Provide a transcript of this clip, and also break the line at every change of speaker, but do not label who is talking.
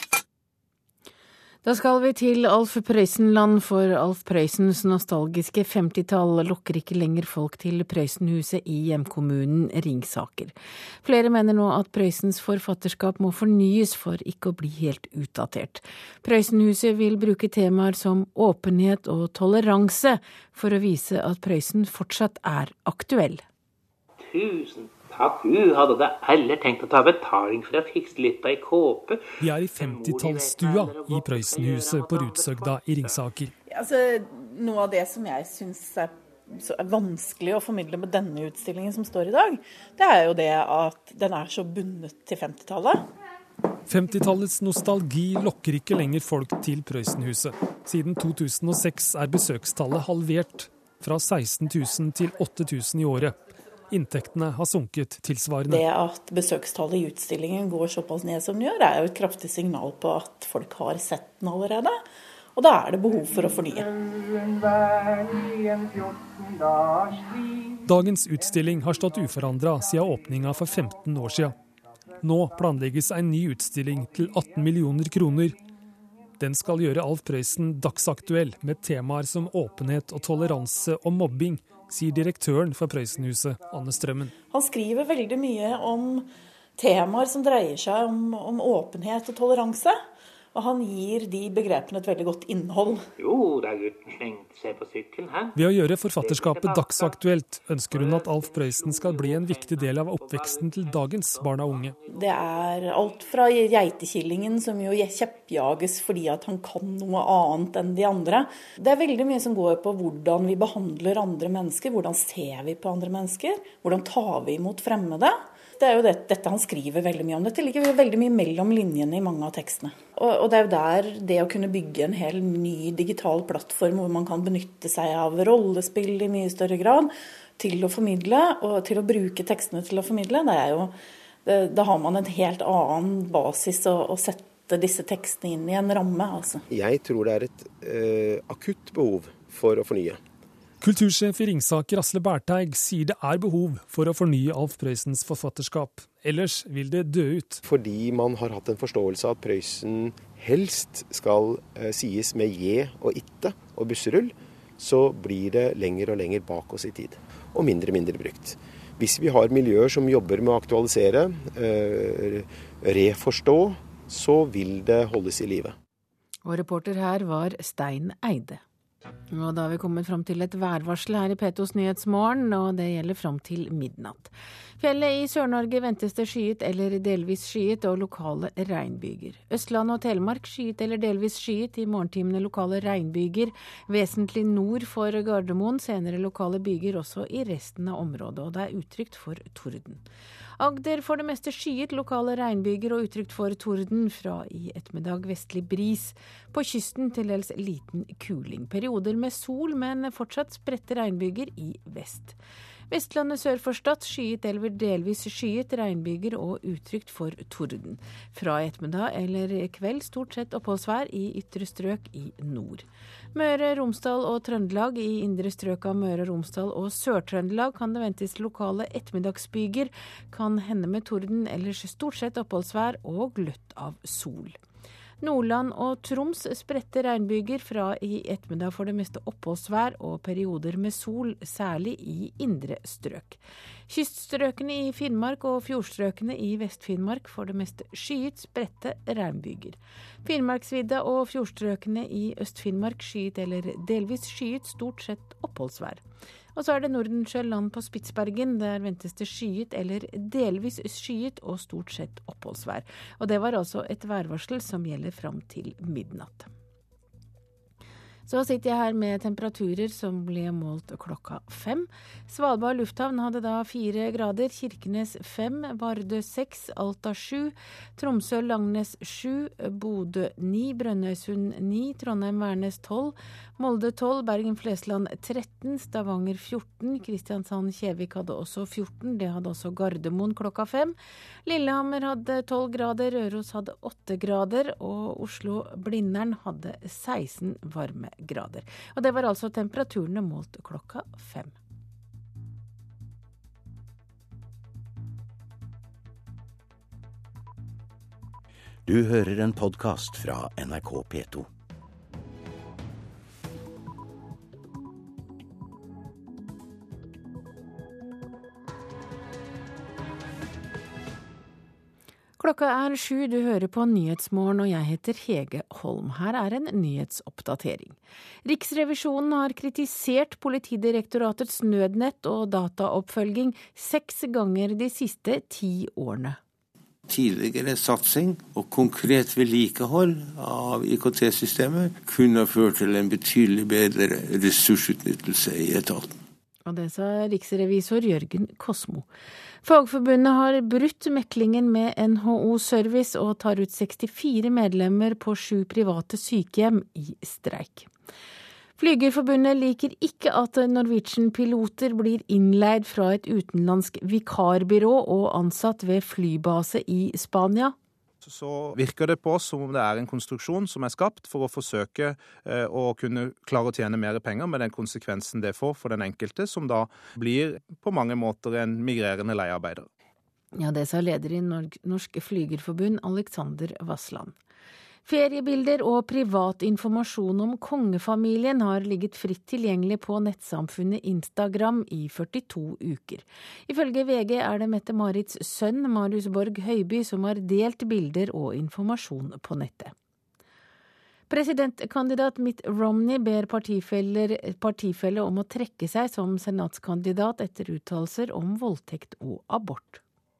Da skal vi til Alf Prøysen-land, for Alf Prøysens nostalgiske 50-tall lokker ikke lenger folk til Prøysenhuset i hjemkommunen Ringsaker. Flere mener nå at Prøysens forfatterskap må fornyes for ikke å bli helt utdatert. Prøysenhuset vil bruke temaer som åpenhet og toleranse for å vise at Prøysen fortsatt er aktuell.
Tusen Takk, hun hadde da heller tenkt å ta betaling for å fikse litt av ei kåpe.
Vi er i 50-tallsstua i Prøysenhuset på Rudsøgda i Ringsaker.
Altså, noe av det som jeg syns er, er vanskelig å formidle med denne utstillingen som står i dag, det er jo det at den er så bundet til 50-tallet.
50-tallets nostalgi lokker ikke lenger folk til Prøysenhuset. Siden 2006 er besøkstallet halvert, fra 16 000 til 8000 i året. Inntektene har sunket tilsvarende.
Det at besøkstallet i utstillingen går såpass ned som det gjør, er jo et kraftig signal på at folk har sett den allerede. Og da er det behov for å fornye.
Dagens utstilling har stått uforandra siden åpninga for 15 år siden. Nå planlegges en ny utstilling til 18 millioner kroner. Den skal gjøre Alf Prøysen dagsaktuell med temaer som åpenhet og toleranse og mobbing, sier direktøren for Prøysenhuset, Anne Strømmen.
Han skriver veldig mye om temaer som dreier seg om, om åpenhet og toleranse. Og han gir de begrepene et veldig godt innhold.
Jo da, gutten slengte seg på sykkelen, hæ?
Ved å gjøre forfatterskapet dagsaktuelt, ønsker hun at Alf Prøysen skal bli en viktig del av oppveksten til dagens barn og unge.
Det er alt fra geitekillingen, som jo kjeppjages fordi at han kan noe annet enn de andre. Det er veldig mye som går på hvordan vi behandler andre mennesker, hvordan ser vi på andre mennesker, hvordan tar vi imot fremmede. Det er jo det, dette han skriver veldig mye om. Dette ligger veldig mye mellom linjene i mange av tekstene. Og, og, det er jo der det å kunne bygge en hel ny digital plattform hvor man kan benytte seg av rollespill i mye større grad til å formidle, og til å bruke tekstene til å formidle, det er jo det, Da har man en helt annen basis å, å sette disse tekstene inn i en ramme, altså.
Jeg tror det er et uh, akutt behov for å fornye.
Kultursjef i Ringsaker Asle Berteig sier det er behov for å fornye Alf Prøysens forfatterskap. Ellers vil det dø ut.
Fordi man har hatt en forståelse av at Prøysen helst skal eh, sies med je og itte og busserull, så blir det lenger og lenger bak oss i tid. Og mindre og mindre brukt. Hvis vi har miljøer som jobber med å aktualisere, eh, reforstå, så vil det holdes i live.
Og reporter her var Stein Eide. Og da har vi kommet fram til et værvarsel her i Petos Nyhetsmorgen, og det gjelder fram til midnatt. Fjellet i Sør-Norge ventes det skyet eller delvis skyet og lokale regnbyger. Østlandet og Telemark skyet eller delvis skyet, i morgentimene lokale regnbyger. Vesentlig nord for Gardermoen, senere lokale byger også i resten av området, og det er utrygt for torden. Agder for det meste skyet, lokale regnbyger og utrygt for torden. Fra i ettermiddag vestlig bris. På kysten til dels liten kuling. Perioder med sol, men fortsatt spredte regnbyger i vest. Vestlandet sør for Stad skyet eller delvis skyet, regnbyger og utrygt for torden. Fra i ettermiddag eller kveld stort sett oppholdsvær i ytre strøk i nord. Møre, Romsdal og Trøndelag. I indre strøk av Møre Romsdal og Sør-Trøndelag kan det ventes lokale ettermiddagsbyger. Kan hende med torden, ellers stort sett oppholdsvær og gløtt av sol. Nordland og Troms spredte regnbyger fra i ettermiddag for det meste oppholdsvær og perioder med sol, særlig i indre strøk. Kyststrøkene i Finnmark og fjordstrøkene i Vest-Finnmark for det meste skyet, spredte regnbyger. Finnmarksvidda og fjordstrøkene i Øst-Finnmark skyet eller delvis skyet, stort sett oppholdsvær. Og så er det Nordensjøland på Spitsbergen. Der ventes det skyet eller delvis skyet og stort sett oppholdsvær. Og det var altså et værvarsel som gjelder fram til midnatt. Så sitter jeg her med temperaturer som ble målt klokka fem. Svalbard lufthavn hadde da fire grader, Kirkenes fem, Vardø seks, Alta sju, Tromsø-Langnes sju, Bodø ni, Brønnøysund ni, Trondheim-Værnes tolv, Molde tolv, Bergen-Flesland 13, Stavanger 14, Kristiansand-Kjevik hadde også 14, det hadde også Gardermoen klokka fem. Lillehammer hadde tolv grader, Røros hadde åtte grader, og Oslo-Blindern hadde 16 varme grader. Og det var altså temperaturene målt klokka fem.
Du hører en podkast fra NRK P2.
Klokka er sju, du hører på Nyhetsmorgen og jeg heter Hege Holm. Her er en nyhetsoppdatering. Riksrevisjonen har kritisert Politidirektoratets nødnett og dataoppfølging seks ganger de siste ti årene.
Tidligere satsing og konkret vedlikehold av IKT-systemet kunne ført til en betydelig bedre ressursutnyttelse i etaten.
Og det sa riksrevisor Jørgen Kosmo. Fagforbundet har brutt meklingen med NHO Service og tar ut 64 medlemmer på sju private sykehjem i streik. Flygerforbundet liker ikke at Norwegian-piloter blir innleid fra et utenlandsk vikarbyrå og ansatt ved flybase i Spania
så virker det på oss som om det er en konstruksjon som er skapt for å forsøke eh, å kunne klare å tjene mer penger, med den konsekvensen det får for den enkelte, som da blir på mange måter en migrerende leiearbeider.
Ja, det sa leder i Norske Flygerforbund, Alexander Vassland. Feriebilder og privat informasjon om kongefamilien har ligget fritt tilgjengelig på nettsamfunnet Instagram i 42 uker. Ifølge VG er det Mette-Marits sønn Marius Borg Høiby som har delt bilder og informasjon på nettet. Presidentkandidat Mitt Romney ber partifelle om å trekke seg som senatskandidat etter uttalelser om voldtekt og abort.